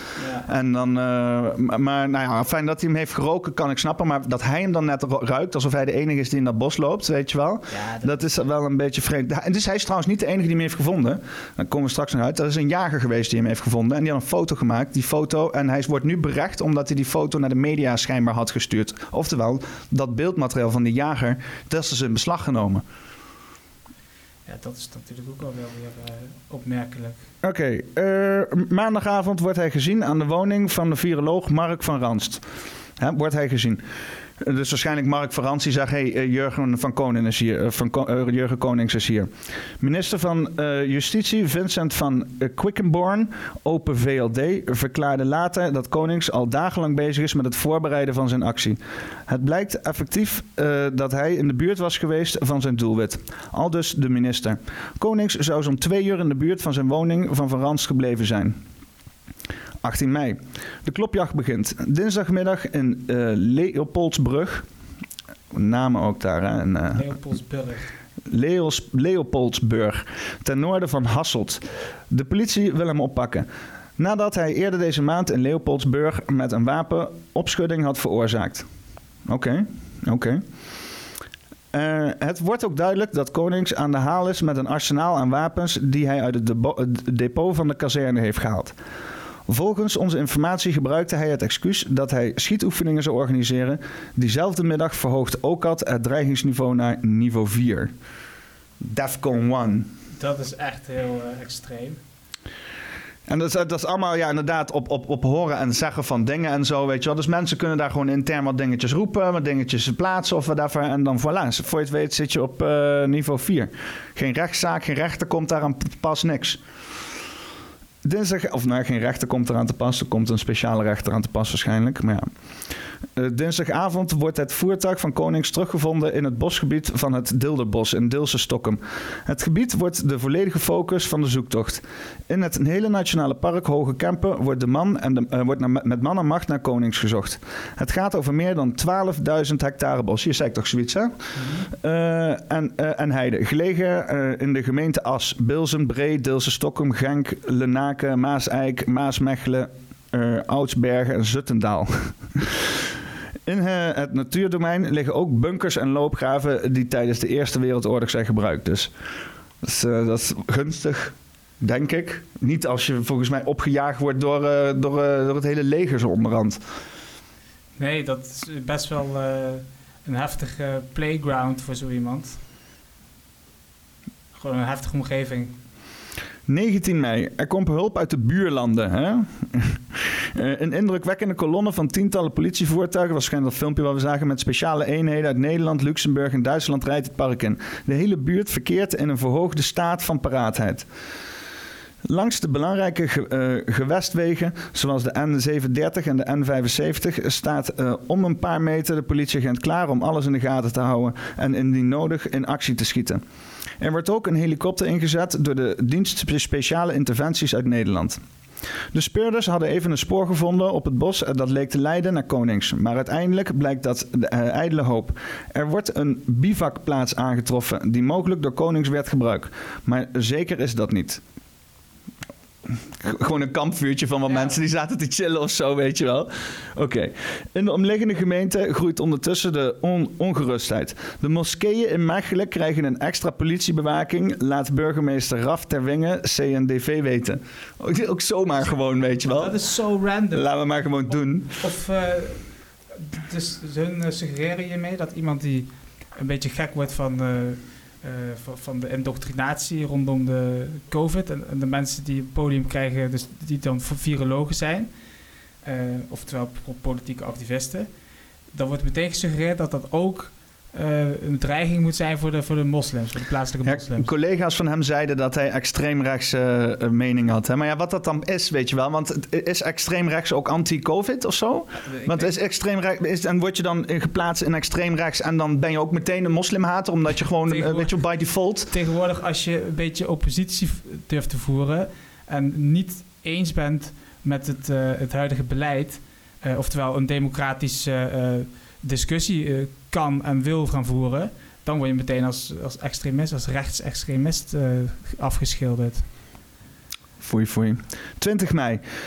Ja. En dan, maar nou ja, fijn dat hij hem heeft geroken, kan ik snappen. Maar dat hij hem dan net ru- ruikt, alsof hij de enige is die in dat bos loopt, weet je wel. Ja, dat- Dat is wel een beetje vreemd. En dus hij is trouwens niet de enige die hem heeft gevonden. Daar komen we straks nog uit. Dat is een jager geweest die hem heeft gevonden. En die had een foto gemaakt, die foto. En hij wordt nu berecht omdat hij die foto naar de media schijnbaar had gestuurd. Oftewel, dat beeldmateriaal van die jager, dat is in beslag genomen. ja, dat is natuurlijk ook wel weer eh, opmerkelijk. Oké, eh, maandagavond wordt hij gezien aan de woning van de viroloog Mark van Ranst. Hè, wordt hij gezien. Dus waarschijnlijk Mark die zegt... Hey, eh, Jurgen van Koning is hier. eh, van eh, Jurgen Konings is hier. Minister van Justitie Vincent van Quickenborn, Open VLD... verklaarde later dat Konings al dagenlang bezig is... met het voorbereiden van zijn actie. Het blijkt effectief dat hij in de buurt was geweest van zijn doelwit. Al dus de minister. Konings zou zo'n twee uur in de buurt van zijn woning van Van gebleven zijn. 18 mei. De klopjacht begint. Dinsdagmiddag in eh, Leopoldsbrug. Namen ook daar, hè? En, eh, Leopoldsburg. Leos, Leopoldsburg, ten noorden van Hasselt. De politie wil hem oppakken. Nadat hij eerder deze maand in Leopoldsburg met een wapen opschudding had veroorzaakt. Oké, oké. Eh, het wordt ook duidelijk dat Konings aan de haal is met een arsenaal aan wapens die hij uit het depot van de kazerne heeft gehaald. Volgens onze informatie gebruikte hij het excuus dat hij schietoefeningen zou organiseren. Diezelfde middag verhoogt OCAT het dreigingsniveau naar niveau 4. DEFCON 1. Dat is echt heel eh, extreem. En dat is, dat is allemaal ja, inderdaad op, op, op horen en zeggen van dingen en zo, weet je wel. Dus mensen kunnen daar gewoon intern wat dingetjes roepen, wat dingetjes plaatsen of whatever. En dan voilà, voor je het weet zit je op eh, niveau 4. Geen rechtszaak, geen rechter komt daar aan pas niks. Dinsdag, of nou, geen rechter komt eraan te pas. Er komt een speciale rechter aan te pas waarschijnlijk. Maar ja. Uh, dinsdagavond wordt het voertuig van Konings teruggevonden in het bosgebied van het Dilderbos in Dilse Stokkem. Het gebied wordt de volledige focus van de zoektocht. In het hele nationale park Hoge Kempen wordt, de man en de, uh, wordt met man en macht naar Konings gezocht. Het gaat over meer dan 12.000 hectare bos. Je zei toch zoiets, hè? Uh, en, heide. Gelegen in de gemeente As, Bilzen, Bree, Dilse Stokkem, Genk, Lenaken, Maaseik, Maasmechelen, Oudsbergen en Zuttendaal. In uh, het natuurdomein liggen ook bunkers en loopgraven die tijdens de Eerste Wereldoorlog zijn gebruikt. Dus dat is, uh, is gunstig, denk ik. Niet als je volgens mij opgejaagd wordt door, uh, door, door het hele leger zo onderhand. Nee, dat is best wel een heftige playground voor zo iemand. Gewoon een heftige omgeving. 19 mei. Er komt hulp uit de buurlanden. Hè? een indrukwekkende kolonne van tientallen politievoertuigen, waarschijnlijk dat filmpje wat we zagen, met speciale eenheden uit Nederland, Luxemburg en Duitsland rijdt het park in. De hele buurt verkeert in een verhoogde staat van paraatheid. Langs de belangrijke ge, uh, gewestwegen, zoals de N37 en de N75, staat uh, om een paar meter de politieagent klaar om alles in de gaten te houden en indien nodig in actie te schieten. Er wordt ook een helikopter ingezet door de dienst speciale interventies uit Nederland. De speurders hadden even een spoor gevonden op het bos dat leek te leiden naar Konings. Maar uiteindelijk blijkt dat de uh, ijdele hoop. Er wordt een bivakplaats aangetroffen die mogelijk door Konings werd gebruikt. Maar zeker is dat niet gewoon een kampvuurtje van wat ja. mensen die zaten te chillen of zo, weet je wel. Oké. Okay. In de omliggende gemeente groeit ondertussen de on ongerustheid. De moskeeën in Mechelen krijgen een extra politiebewaking, laat burgemeester Raf Terwinge CNDV weten. Ook, ook zomaar gewoon, weet je wel. Dat is zo random. Laten we maar gewoon doen. Of, of uh, dus hun uh, suggereren hiermee dat iemand die een beetje gek wordt van... Uh, uh, van, de indoctrinatie rondom de COVID. En, de mensen die een podium krijgen, dus die dan virologen zijn, uh, oftewel politieke activisten. Dan wordt meteen gesuggereerd dat dat ook een dreiging moet zijn voor de, voor de moslims, voor de plaatselijke ja, moslims. Collega's van hem zeiden dat hij extreemrechtse uh, mening had. Hè? Maar ja, wat dat dan is, weet je wel. Want is extreemrechts ook anti-covid of zo? Ja, want is extreemrechts, is, en word je dan geplaatst in extreemrechts en dan ben je ook meteen een moslimhater, omdat je gewoon, uh, weet je, by default... Tegenwoordig, als je een beetje oppositie durft te voeren en niet eens bent met het, het huidige beleid, oftewel een democratisch discussie uh, kan en wil gaan voeren, dan word je meteen als, als extremist, als rechtsextremist uh, afgeschilderd. Foei, foei. 20 mei.